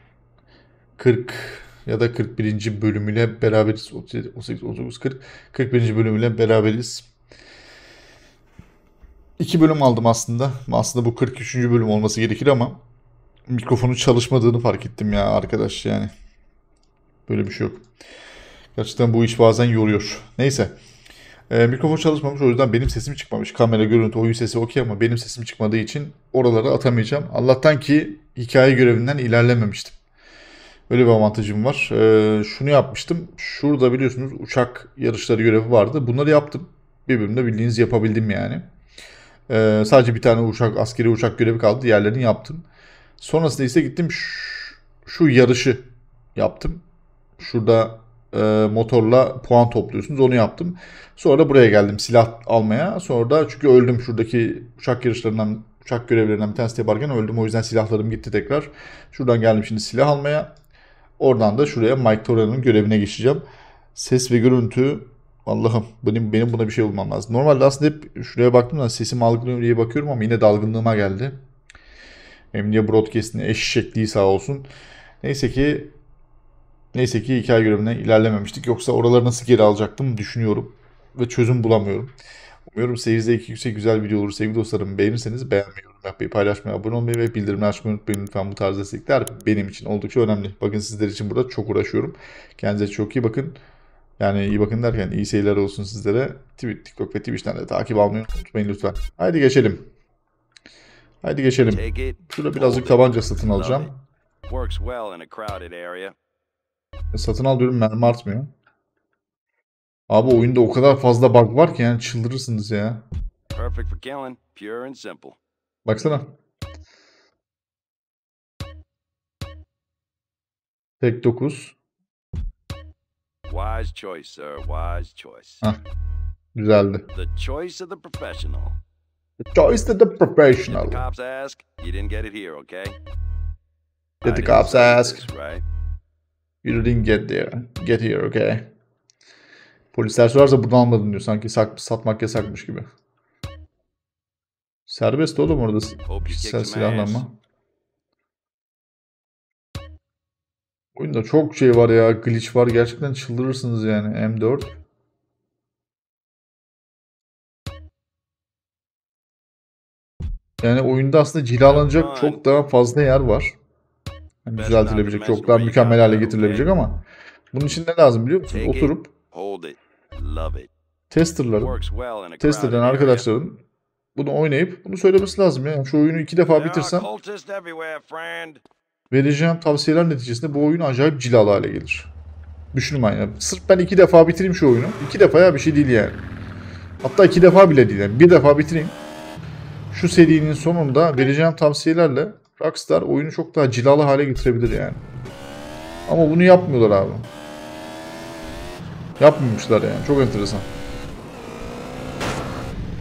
40 ya da 41. bölümüyle beraberiz. 38, 39, 40, 41. bölümüyle beraberiz. İki bölüm aldım aslında. Aslında bu 43. bölüm olması gerekir ama mikrofonu çalışmadığını fark ettim ya arkadaş yani. Böyle bir şey yok. Gerçekten bu iş bazen yoruyor. Neyse. Ee, mikrofon çalışmamış o yüzden benim sesim çıkmamış. Kamera, görüntü, oyun sesi okey ama benim sesim çıkmadığı için oraları atamayacağım. Allah'tan ki hikaye görevinden ilerlememiştim. Öyle bir avantajım var. Ee, şunu yapmıştım. Şurada biliyorsunuz uçak yarışları görevi vardı. Bunları yaptım. Bir bildiğiniz yapabildim yani. Ee, sadece bir tane uçak, askeri uçak görevi kaldı. Diğerlerini yaptım. Sonrasında ise gittim şu, şu yarışı yaptım. Şurada e, motorla puan topluyorsunuz. Onu yaptım. Sonra buraya geldim silah almaya. Sonra da çünkü öldüm şuradaki uçak yarışlarından, uçak görevlerinden bir tanesi yaparken öldüm. O yüzden silahlarım gitti tekrar. Şuradan geldim şimdi silah almaya. Oradan da şuraya Mike Torre'nin görevine geçeceğim. Ses ve görüntü Allah'ım benim benim buna bir şey bulmam lazım. Normalde aslında hep şuraya baktım da sesim algılıyor diye bakıyorum ama yine dalgınlığıma geldi. Emniye Broadcast'in eşekliği sağ olsun. Neyse ki Neyse ki hikaye görevine ilerlememiştik. Yoksa oraları nasıl geri alacaktım düşünüyorum. Ve çözüm bulamıyorum. Umuyorum seyirde iki yüksek güzel video olur. Sevgili dostlarım beğenirseniz beğenmeyi, yorum yapmayı, paylaşmayı, abone olmayı ve bildirimleri açmayı unutmayın. Lütfen bu tarz destekler benim için oldukça önemli. Bakın sizler için burada çok uğraşıyorum. Kendinize çok iyi bakın. Yani iyi bakın derken iyi seyirler olsun sizlere. Twitter, TikTok ve Twitch'ten de takip almayı unutmayın lütfen. Haydi geçelim. Haydi geçelim. Şurada birazcık tabanca satın alacağım. Works well in a crowded area. E, Satın al diyorum mermi artmıyor. Abi oyunda o kadar fazla bug var ki yani çıldırırsınız ya. Perfect for killing, pure and simple. Baksana. Tek 9. Wise choice, sir. Wise choice. Hah. Güzeldi. The choice of the professional. The choice of the professional. the cops ask, you didn't get it here, okay? Did the cops ask? Right? You didn't get there. Get here, okay. Polisler sorarsa buradan almadın diyor. Sanki sak- satmak yasakmış gibi. Serbest oğlum orada kişisel silahlanma. Oyunda çok şey var ya. Glitch var. Gerçekten çıldırırsınız yani. M4. Yani oyunda aslında cilalanacak çok daha fazla yer var. Yani düzeltilebilecek, çok daha mükemmel hale getirilebilecek ama bunun için ne lazım biliyor musun? Oturup testerların, test eden arkadaşların bunu oynayıp bunu söylemesi lazım ya. Yani şu oyunu iki defa bitirsem vereceğim tavsiyeler neticesinde bu oyun acayip cilalı hale gelir. Düşünün yani. Sırf ben iki defa bitireyim şu oyunu. İki defa ya bir şey değil yani. Hatta iki defa bile değil yani. Bir defa bitireyim. Şu serinin sonunda vereceğim tavsiyelerle Rockstar oyunu çok daha cilalı hale getirebilir yani. Ama bunu yapmıyorlar abi. Yapmamışlar yani. Çok enteresan.